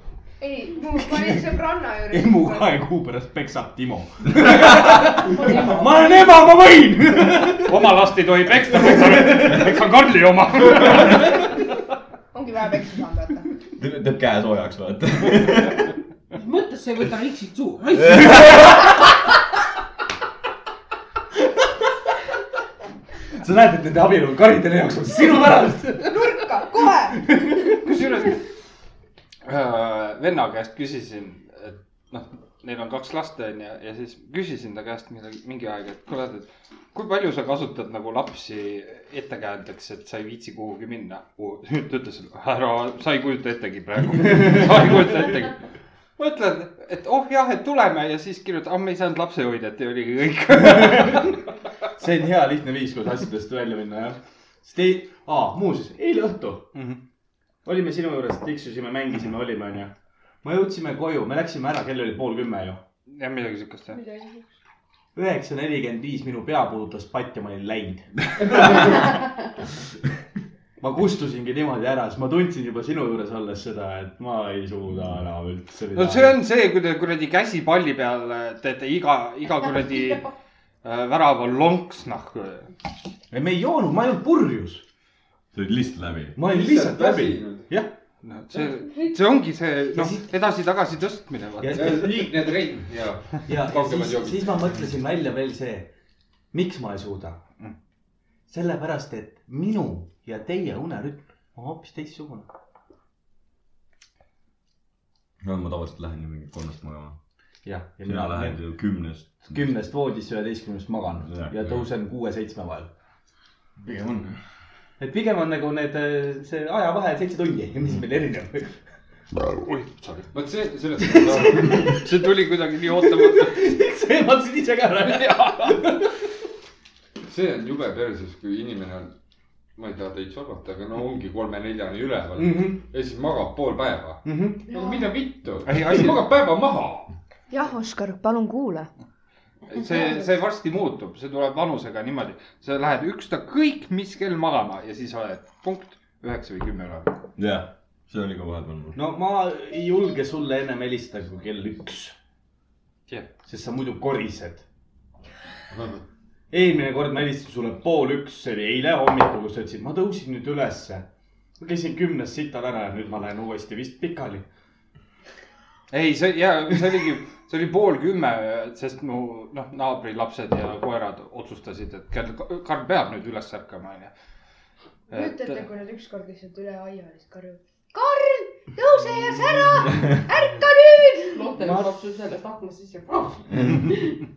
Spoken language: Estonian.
ei , mu , ma olin sõbranna juures . emu kahe kuu pärast peksab Timo . ma olen ema , ma võin . oma last ei tohi peksta , peksan , peksan Karli oma . ongi vaja peksa saanud , vaata . teeb käe soojaks , vaata . mõttes sa ei võta riksid suhu . sa näed , et nende abielu on karidele jaoks on sinu pärast . nurka , kohe . kusjuures äh, venna käest küsisin , et noh , neil on kaks last onju ja siis küsisin ta käest midagi mingi aeg , et kuule , et kui palju sa kasutad nagu lapsi ettekäändeks , et sa ei viitsi kuhugi minna . ta ütles , ära , sa ei kujuta ettegi praegu , sa ei kujuta ettegi . mõtled , et oh jah , et tuleme ja siis kirjutad , ah me ei saanud lapsehoidjat ja oligi kõik . see on hea lihtne viis , kuidas asjadest välja minna , jah . sest ei , aa , muuseas , eile õhtul olime sinu juures , tiksusime , mängisime , olime , onju . me jõudsime koju , me läksime ära , kell oli pool kümme ju . jah , midagi siukest jah . üheksa nelikümmend viis minu pea puudutas patt ja ma olin läinud . ma kustusingi niimoodi ära , siis ma tundsin juba sinu juures olles seda , et ma ei suuda enam üldse . no see . on see , kui te kuradi käsi palli peal äh, teete iga , iga kuradi äh, värava äh. lonks nahku . me ei joonud , ma ei olnud purjus , sa olid lihtsalt läbi . ma olin lihtsalt läbi . jah , no see , see ongi see , noh , edasi-tagasi tõstmine . ja liigne trenn ja . ja , ja Kaugemad siis , joogid. siis ma mõtlesin välja veel see , miks ma ei suuda . sellepärast , et minu ja teie unerütm on hoopis teistsugune . no ma tavaliselt lähen ju mingi kolmest magama . jah , ja sina lähed . ju kümnest . kümnest voodisse üheteistkümnest magan ja, Jah, ja jah. tõusen kuue-seitsme vahel . pigem on . et pigem on nagu need , see ajavahe seitse tundi , Mm. mis meil erineb . oih , sorry , vot see , sellest ma saan aru . see tuli kuidagi nii ootamatult . see vaatasid ise ka ära . see on jube perses , kui inimene on , ma ei taha teid solvata , aga no ongi kolme-neljani üleval mm. Mhm. ja siis magab pool päeva . no mida vittu , Ei, asi- magab päeva maha . jah , Oskar , palun kuula . see , see varsti muutub , see tuleb vanusega niimoodi , sa lähed ükskõik mis kell magama ja siis oled punkt üheksa või kümme üleval . jah , see oli ka vahepeal mul . no ma ei julge sulle ennem helistada kui kell üks . Jah. sest sa muidu korised . eelmine kord ma helistasin sulle pool üks , see oli eile hommikul , kus sa ütlesid , ma tõusin nüüd ülesse . ma käisin kümnest sital ära ja nüüd ma lähen uuesti vist pikali . ei , see ja see oligi , see oli pool kümme , sest mu noh , naabri lapsed ja koerad otsustasid , et kell , Karl peab nüüd üles ärkama , onju . kujuta ette , kui nad ükskord lihtsalt üle aia lihtsalt karjuvad . Karl , tõuse ja sära , ärka nüüd . Lotte lapsus sellest aknast sisse .